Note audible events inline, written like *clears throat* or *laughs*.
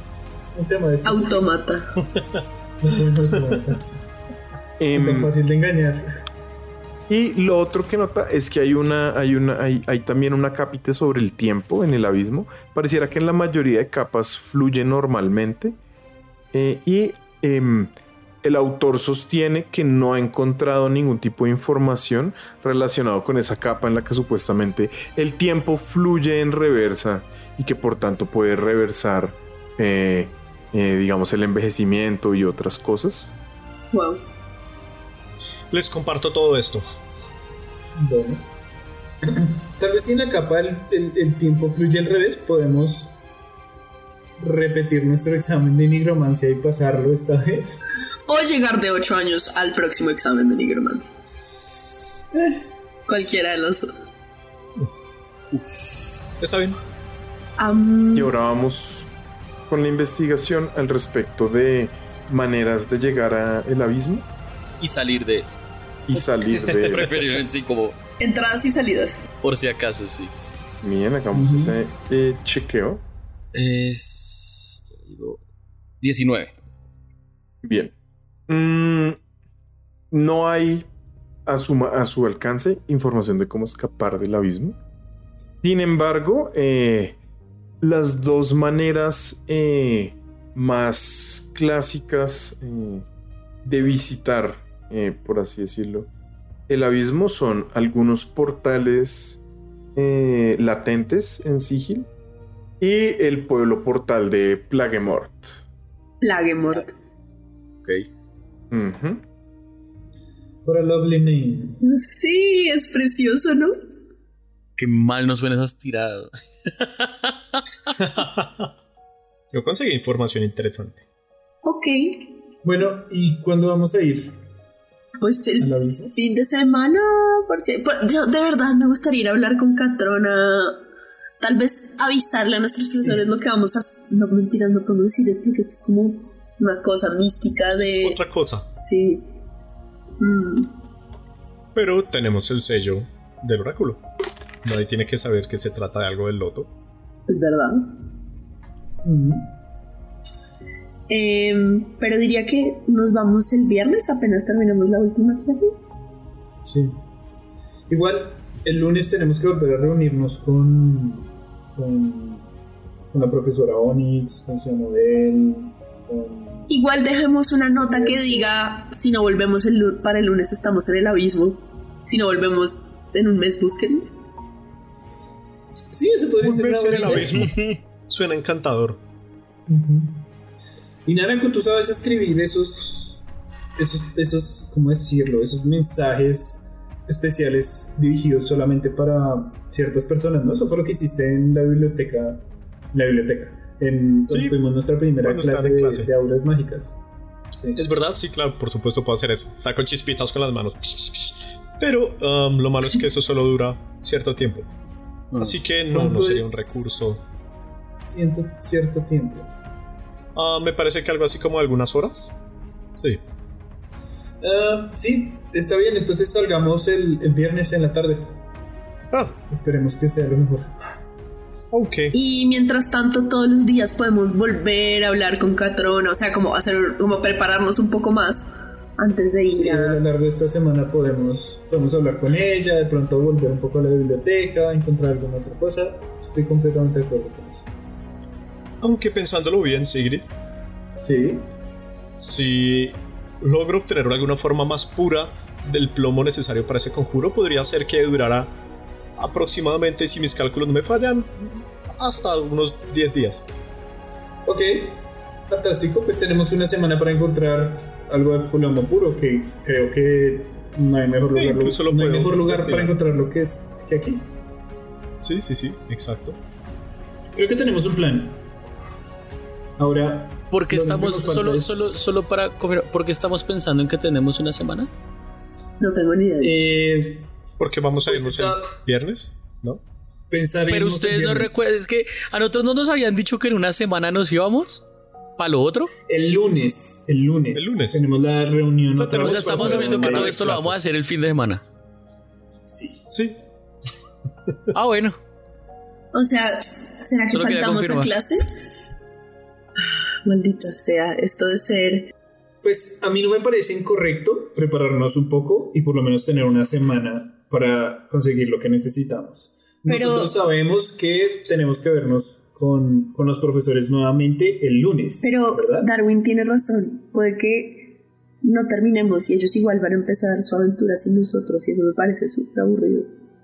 ¿Cómo se llama esto? Automata. No como en Automata. Em, Tan fácil de engañar. Y lo otro que nota es que hay una, hay una, hay, hay también una cápita sobre el tiempo en el abismo. Pareciera que en la mayoría de capas fluye normalmente. Eh, y em, el autor sostiene que no ha encontrado ningún tipo de información relacionado con esa capa en la que supuestamente el tiempo fluye en reversa y que por tanto puede reversar, eh, eh, digamos, el envejecimiento y otras cosas. Wow. Les comparto todo esto. Bueno. *clears throat* Tal vez si en la capa el, el- el tiempo fluye al revés, podemos repetir nuestro examen de nigromancia y pasarlo esta vez. O llegar de 8 años al próximo examen de nigromancia. Eh. Cualquiera de los dos. Está bien. Am, Y ahora vamos con la investigación al respecto de maneras de llegar al abismo Y salir de él. y salir de él. Preferiblemente sí, como entradas y salidas. por si acaso, sí. Bien, hagamos ese eh, chequeo. Es. ya digo, 19. Bien. Mm, no hay a su, ma- a su alcance información de cómo escapar del abismo. Sin embargo, eh, las dos maneras eh, más clásicas eh, de visitar, eh, por así decirlo, el abismo son algunos portales eh, latentes en Sigil y el pueblo portal de Plaguemort. Plaguemort. Ok. Ujú. Por a lovely name. Sí, es precioso, ¿no? Qué mal nos ven esas tiradas. Yo conseguí información interesante. Ok. Bueno, ¿y cuándo vamos a ir? Pues el ¿Al abismo? fin de semana, por si- pues, yo de verdad me gustaría ir a hablar con Catrona. Tal vez avisarle a nuestros profesores lo que vamos a... hacer. No, mentiras, no podemos decir esto porque esto es como una cosa mística de... Otra cosa. Sí. Mm, Pero tenemos el sello del oráculo. Nadie tiene que saber que se trata de algo del loto. es verdad. Mm. Em, pero diría que nos vamos el viernes apenas terminamos la última clase. Sí. Igual, el lunes tenemos que volver a reunirnos con. con, con la profesora Onyx, con su model, con. Igual dejemos una nota que diga, si no volvemos el lu- para el lunes estamos en el abismo. Si no volvemos en un mes, búsquenos. Sí, eso podría Un ser mes una en buena el idea. abismo. *laughs* Suena encantador. Ujú. Y Naranjo, tú sabes escribir esos, esos, esos, ¿cómo decirlo? Esos mensajes especiales dirigidos solamente para ciertas personas, ¿no? Eso fue lo que hiciste en la biblioteca, en la biblioteca, en Sí, cuando tuvimos nuestra primera cuando estaban clase, en de- clase. De, auras mágicas. Sí. Es verdad, sí, claro, por supuesto puedo hacer eso. Saco chispitas con las manos. Pero um, lo malo es que eso solo dura cierto tiempo. Así que no, no ¿Cuánto sería un es? recurso. Siento cierto tiempo. Ah, me parece que algo así como algunas horas. Sí. Ah, sí, está bien, entonces salgamos el, el viernes en la tarde. Ah, Esperemos que sea lo mejor. ok. Y mientras tanto, todos los días podemos volver a hablar con Catrona, o sea, como hacer, como prepararnos un poco más antes de ir Sí, a a- lo largo de esta semana podemos, podemos hablar con ella, de pronto volver un poco a la biblioteca, encontrar alguna otra cosa. Estoy completamente de acuerdo con eso. Aunque pensándolo bien, Sigrid, Sí. si logro obtener alguna forma más pura del plomo necesario para ese conjuro, podría ser que durara aproximadamente, si mis cálculos no me fallan, hasta unos 10 días. Ok, fantástico. Pues tenemos una semana para encontrar algo de Colombo puro, que creo que no hay mejor Sí, lugar, incluso lo no hay puedo mejor lugar investigar. para encontrarlo que, es, que aquí. Sí, sí, sí, exacto. Creo que tenemos un plan. Ahora. Porque lo único que estamos nos falta solo, es- solo, solo para comer. Porque estamos pensando en que tenemos una semana. No tengo ni idea. Eh, Porque vamos a Pues irnos está- el viernes, ¿no? pensar Pero ustedes no recuerdan, es que a nosotros no nos habían dicho que en una semana nos íbamos para lo otro. El lunes, el lunes. El lunes. Tenemos la reunión. O sea, otra O Vamos vez sea, para estamos hacer viendo que pues, semana todo de esto lo vamos a clases. hacer el fin de semana. Sí. Sí. Ah, bueno. O sea, ¿será que Solo quería faltamos a confirmar. clase? Ah, Maldita sea, esto de ser. Pues a mí no me parece incorrecto prepararnos un poco y por lo menos tener una semana para conseguir lo que necesitamos. Pero- Nosotros sabemos que tenemos que vernos con, con los profesores nuevamente el lunes. Pero ¿verdad? Darwin tiene razón. Puede que no terminemos y ellos igual van a empezar su aventura sin nosotros. Y eso me parece súper aburrido.